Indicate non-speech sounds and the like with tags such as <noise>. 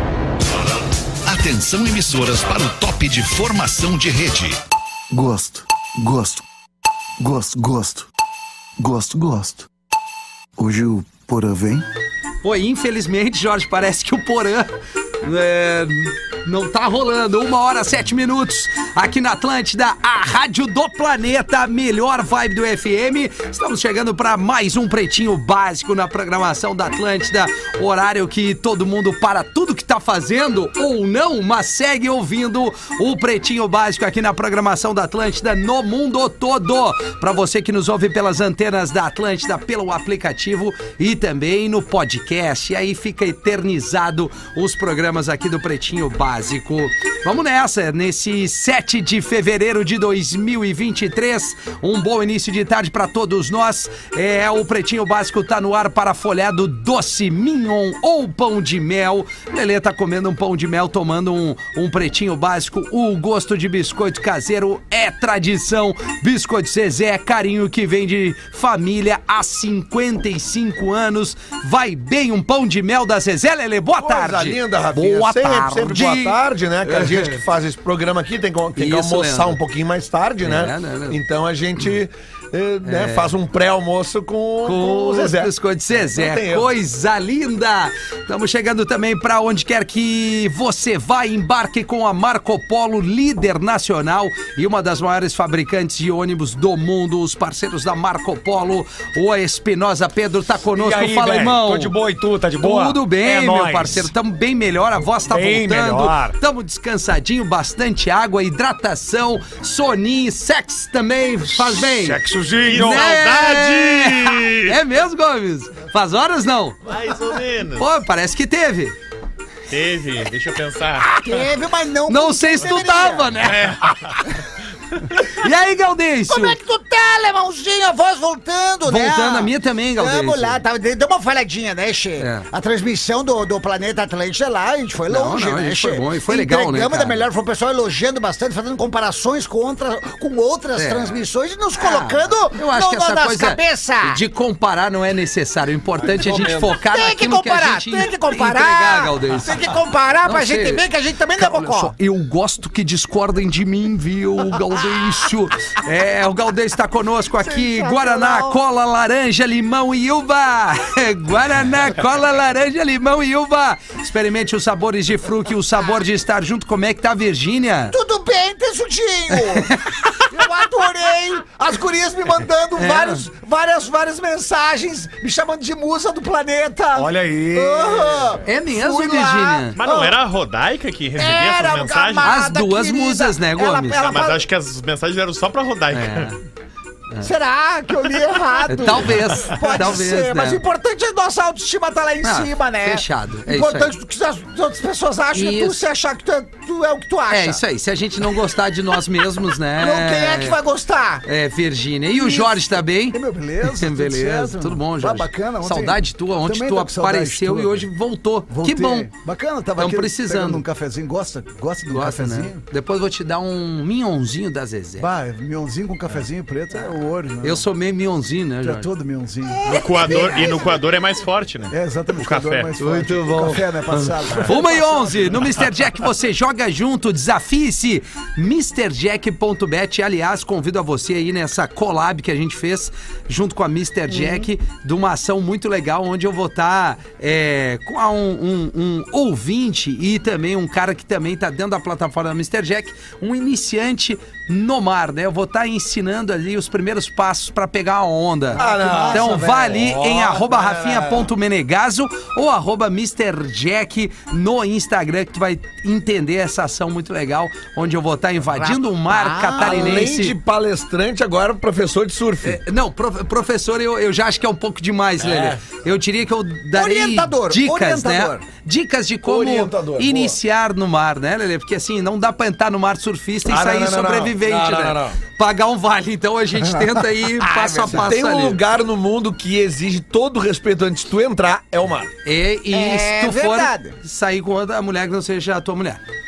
Atenção emissoras para o top de formação de rede. Gosto, gosto, gosto, gosto, gosto, gosto. Hoje o Porã vem? Pô, infelizmente, Jorge, parece que o Porã. é, não tá rolando. Uma hora, sete minutos aqui na Atlântida, a Rádio do Planeta, a melhor vibe do FM. Estamos chegando para mais um Pretinho Básico na programação da Atlântida. Horário que todo mundo para tudo que tá fazendo ou não, mas segue ouvindo o Pretinho Básico aqui na programação da Atlântida no mundo todo. Para você que nos ouve pelas antenas da Atlântida, pelo aplicativo e também no podcast. E aí fica eternizado os programas aqui do Pretinho Básico. Vamos nessa, nesse 7 de fevereiro de 2023. Um bom início de tarde para todos nós. É, o Pretinho Básico tá no ar para folhado doce mignon ou pão de mel. Lelê tá comendo um pão de mel, tomando um, um Pretinho Básico. O gosto de biscoito caseiro é tradição. Biscoito Zezé, carinho que vem de família há 55 anos. Vai bem um pão de mel da Zezé, Lelê. Boa Coisa tarde. linda, Rafinha. Boa sempre, tarde. sempre boa tarde, né? Que a <laughs> gente que faz esse programa aqui tem que, tem que Isso, almoçar Leandro. um pouquinho mais tarde, né? né, Leandro? Hum. É. Então a gente eh, né, faz um pré-almoço com, com o Zezé. Biscoito de Não tem Zezé. erro. Coisa linda! Estamos chegando também para onde quer que você vá, embarque com a Marco Polo, líder nacional e uma das maiores fabricantes de ônibus do mundo. Os parceiros da Marco Polo, o Espinosa Pedro tá conosco. E aí, Fala, velho? irmão. Tô de boa e tu, tá de boa? Tudo bem, É meu nóis. parceiro. Tá Tamo bem melhor, a voz tá Bem voltando. melhor. Tamo descansadinho, bastante água, hidratação, soninho, sexo também faz bem. Sexozinho! Saudade! É mesmo, Gomes? Faz horas não? Mais ou menos. Pô, parece que teve. Teve, deixa eu pensar. Teve, mas não. Não sei se tu deveria. tava, né? E aí, Gaudêncio? Como é que tu tá, Lemãozinho? A voz voltando, né? Voltando, a minha também, Gaudêncio. Vamos lá, tá, deu uma falhadinha, né, Che? É. A transmissão do, do Planeta Atlântida lá, a gente foi Não, longe, não, a né, gente Che? foi bom e foi legal, né, Entregamos cara? da melhor, foi o pessoal elogiando bastante, fazendo comparações com, outra- com outras É. transmissões e nos colocando eu acho no, que essa nas coisa cabeça. de comparar não é necessário. O importante é a gente focar Tem que naquilo que a comparar, gente tem que entregar, comparar. Gaudêncio. Tem que comparar Não pra gente sei. ver que a gente também é dá Cara, olha bocó. só, eu gosto que discordem de mim, viu, Gaudêncio? <laughs> É, o Gaudêncio está conosco aqui. Sensacional. Guaraná, cola, laranja, limão e uva. <laughs> Guaraná, cola, laranja, limão e uva. Experimente os sabores de fruque, o sabor de estar junto. Como é que tá a Virgínia? Tudo <laughs> bem, Tessudinho? Eu adorei as gurias me mandando É. vários, várias, várias mensagens, me chamando de musa do planeta. Olha aí! Aham. É mesmo, Fui lá. Virgínia? Mas não era a Rodaica que recebia Era essas uma mensagens? camada, As duas querida. musas, né, Ela- Gomes? ela Ah, mas fala- acho que as mensagens eram só pra Rodaica. É, Será que eu li errado? <laughs> Talvez, Pode talvez, ser, né? mas o importante é que nossa autoestima tá lá em Ah, cima, né? fechado, é O isso importante do que as outras pessoas acham é tu Isso. se achar que tu é, tu é o que tu acha. É isso aí. Se a gente não gostar de nós mesmos, né? Não, quem é que vai gostar? É, Virgínia. E o Jorge tá bem? E meu, <laughs> beleza? Tudo beleza, certo? tudo bom, Bah, Jorge? bacana, ontem- Saudade tua, ontem Também tu tô com saudade apareceu tua, e hoje voltou. Voltei. Que bom. Bacana, tava Tão aqui precisando. pegando um cafezinho. Gosta, gosta de um Gosta, cafezinho? né? Depois vou te dar um minhonzinho da Zezé. Bah, mionzinho com cafezinho preto é o ouro, né? Eu sou meio minhonzinho, né, É Jorge? todo mionzinho. No coador, e no coador é mais forte, né? É exatamente O café. Muito bom. Café, né, <laughs> passado. Uma e 11, no Mr. Jack você joga junto, desafie-se. MrJack.bet, aliás, convido a você aí nessa collab que a gente fez junto com a Mr. Jack, de uma ação muito legal, onde eu vou estar com a um, um- um ouvinte e também um cara que também está dentro da plataforma da Mr. Jack, um iniciante no mar, né? Eu vou estar ensinando ali os primeiros passos para pegar a onda. Ah, não. então Nossa, vá velho. ali em Ó, arroba né, cara. rafinha.com menegazzo ou arroba Mr. Jack no Instagram, que tu vai entender essa ação muito legal, onde eu vou estar invadindo o mar Além de catarinense. palestrante, agora professor de surf. É, Não, prof- professor, eu, eu já acho que é um pouco demais, Lelê. Eu diria que eu darei Orientador, dicas, orientador. né? Dicas de como Orientador, boa. iniciar no mar, né, Lelê? Porque assim, não dá pra entrar no mar surfista e Ah, não, sair não, não, não. sobrevivente, Não, não, né? não, não. Pagar um vale. Então <laughs> a gente tenta ir passo a Se passo tem um ali. lugar no mundo que exige todo o respeito antes de tu entrar, é o mar. E, e É se tu for verdade. sair com outra mulher que não seja a tua mulher.